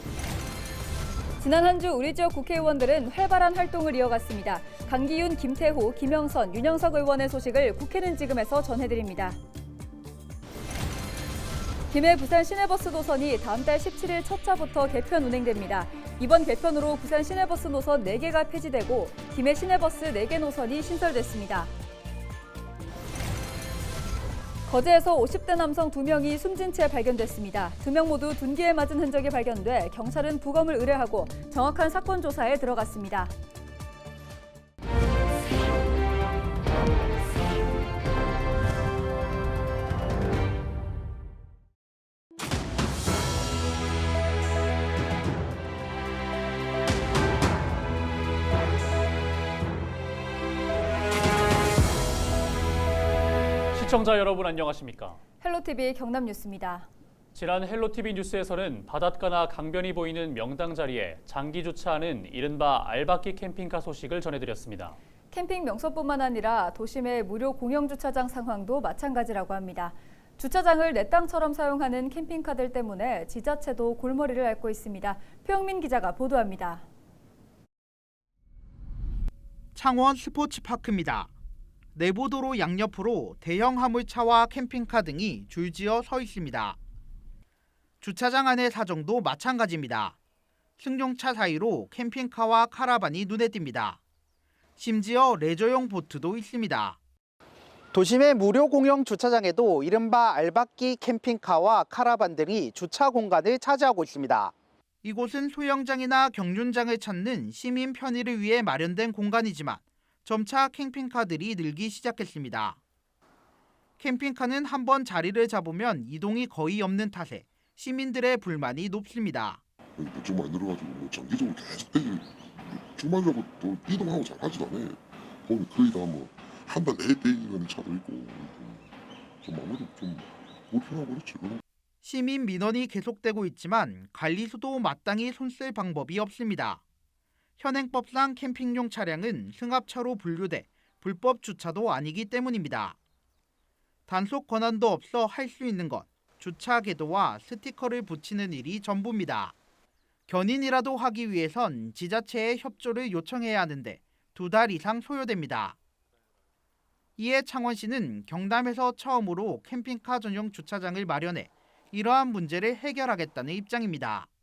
지난 한 주 우리 지역 국회의원들은 활발한 활동을 이어갔습니다. 강기윤, 김태호, 김영선, 윤영석 의원의 소식을 국회는 지금에서 전해드립니다. 김해 부산 시내버스 노선이 다음 달 17일 첫 차부터 개편 운행됩니다. 이번 개편으로 부산 시내버스 노선 4개가 폐지되고 김해 시내버스 4개 노선이 신설됐습니다. 거제에서 50대 남성 2명이 숨진 채 발견됐습니다. 2명 모두 둔기에 맞은 흔적이 발견돼 경찰은 부검을 의뢰하고 정확한 사건 조사에 들어갔습니다. 시청자 여러분 안녕하십니까? 헬로티비 경남 뉴스입니다. 지난 헬로티비 뉴스에서는 바닷가나 강변이 보이는 명당 자리에 장기 주차하는 이른바 알바끼 캠핑카 소식을 전해드렸습니다. 캠핑 명소뿐만 아니라 도심의 무료 공영 주차장 상황도 마찬가지라고 합니다. 주차장을 내 땅처럼 사용하는 캠핑카들 때문에 지자체도 골머리를 앓고 있습니다. 표영민 기자가 보도합니다. 창원 스포츠파크입니다. 내부도로 양옆으로 대형 화물차와 캠핑카 등이 줄지어 서 있습니다. 주차장 안의 사정도 마찬가지입니다. 승용차 사이로 캠핑카와 카라반이 눈에 띕니다. 심지어 레저용 보트도 있습니다. 도심의 무료 공영 주차장에도 이른바 알박기 캠핑카와 카라반 등이 주차 공간을 차지하고 있습니다. 이곳은 소형장이나 경륜장을 찾는 시민 편의를 위해 마련된 공간이지만 점차 캠핑카들이 늘기 시작했습니다. 캠핑카는 한번 자리를 잡으면 이동이 거의 없는 탓에 시민들의 불만이 높습니다. 대충 많이 늘어가지고 뭐 정기적으로 계속 주말이라고 또 이동하고 잘 하지도 않아요. 보면 거의 다뭐 한 달 내내 대기가는 차도 있고 좀 아무래도 좀 불편하고 그렇지. 시민 민원이 계속되고 있지만 관리소도 마땅히 손쓸 방법이 없습니다. 현행법상 캠핑용 차량은 승합차로 분류돼 불법 주차도 아니기 때문입니다. 단속 권한도 없어 할 수 있는 것 주차 궤도와 스티커를 붙이는 일이 전부입니다. 견인이라도 하기 위해선 지자체의 협조를 요청해야 하는데 두 달 이상 소요됩니다. 이에 창원시는 경남에서 처음으로 캠핑카 전용 주차장을 마련해 이러한 문제를 해결하겠다는 입장입니다.